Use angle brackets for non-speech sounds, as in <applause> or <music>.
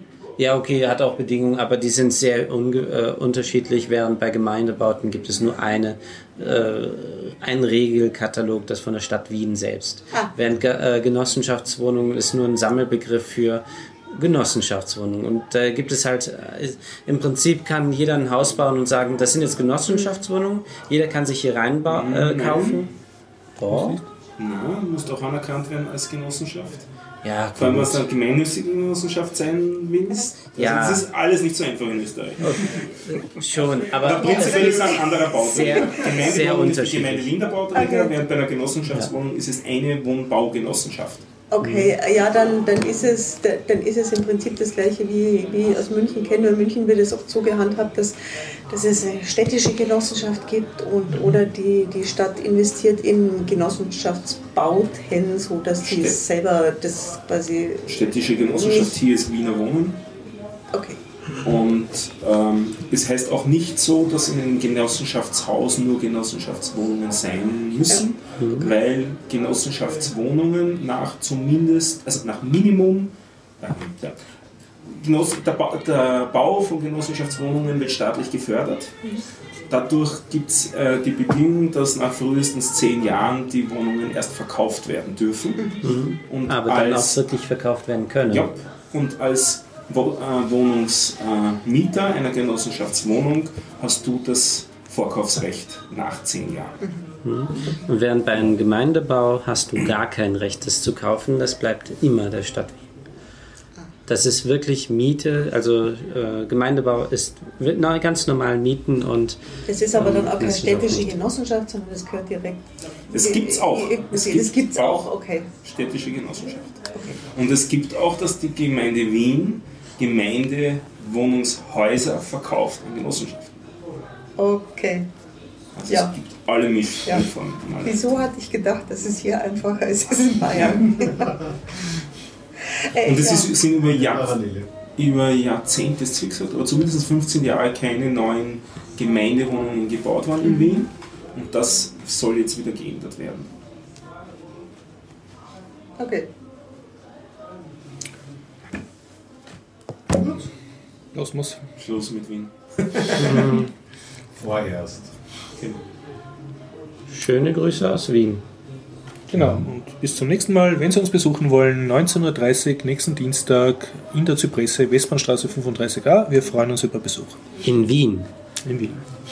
Ja, okay, hat auch Bedingungen, aber die sind sehr unge äh, unterschiedlich, während bei Gemeindebauten gibt es nur eine, äh, einen Regelkatalog, das von der Stadt Wien selbst. Ah. Während Ge äh, Genossenschaftswohnungen ist nur ein Sammelbegriff für Genossenschaftswohnungen. Und da gibt es halt, äh, im Prinzip kann jeder ein Haus bauen und sagen, das sind jetzt Genossenschaftswohnungen, jeder kann sich hier rein äh, kaufen. Doch. Na, muss auch anerkannt werden als Genossenschaft. Ja, Vor allem, gut. was dann gemeinnützige Genossenschaft sein willst. Also Ja. Das ist alles nicht so einfach in Österreich. schon, Aber aber prinzipiell ist es ein anderer Bauträger. Sehr- Gemeindewohnung sehr ist die unterschiedlich. Gemeinde Wien der Bauträger, während bei einer Genossenschaftswohnung ist es eine Wohnbaugenossenschaft. Okay, ja, dann, dann, ist es, dann ist es im Prinzip das gleiche, wie, wie ich aus München kenne. In München wird es oft so gehandhabt, dass, dass es eine städtische Genossenschaft gibt und, oder die, die Stadt investiert in Genossenschaftsbauten, sodass Städt- selber das quasi. Städtische Genossenschaft hier ist Wiener Wohnen. Okay. Und ähm, es heißt auch nicht so, dass in einem Genossenschaftshaus nur Genossenschaftswohnungen sein müssen, weil Genossenschaftswohnungen nach zumindest, also nach Minimum, ja, Genoss, der, ba der Bau von Genossenschaftswohnungen wird staatlich gefördert. Dadurch gibt es äh, die Bedingung, dass nach frühestens zehn Jahren die Wohnungen erst verkauft werden dürfen. Und Aber dann als- auch wirklich verkauft werden können. ja, und als Wo äh, Wohnungsmieter einer Genossenschaftswohnung hast du das Vorkaufsrecht nach zehn Jahren. Und während bei einem Gemeindebau hast du gar kein Recht, das zu kaufen. Das bleibt immer der Stadt. Das ist wirklich Miete, also äh, Gemeindebau ist wi- na, ganz normal Mieten und Das ist aber dann auch keine städtische. Genossenschaft, sondern das gehört direkt. Das gibt's auch. Das, Das das gibt's gibt's auch, auch. okay. Städtische Genossenschaft. okay. Und es gibt auch, dass die Gemeinde Wien Gemeindewohnungshäuser verkauft an Genossenschaften. Okay. Also Ja. es gibt alle Ja. Mischformen. alle. Wieso hatte ich gedacht, dass es hier einfacher ist als in Bayern? Äh, <laughs> <laughs> Und es ja. ist, sind über, Jahr, über Jahrzehnte, ist wie gesagt, aber zumindest 15 Jahre keine neuen Gemeindewohnungen gebaut worden in Wien. Und das soll jetzt wieder geändert werden. Okay. Los muss. Schluss mit Wien. <laughs> Vorerst. schöne Grüße aus Wien. Genau, und bis zum nächsten Mal. Wenn Sie uns besuchen wollen, 19.30 Uhr, nächsten Dienstag in der Zypresse, Westbahnstraße 35a. Wir freuen uns über Besuch In Wien. in Wien.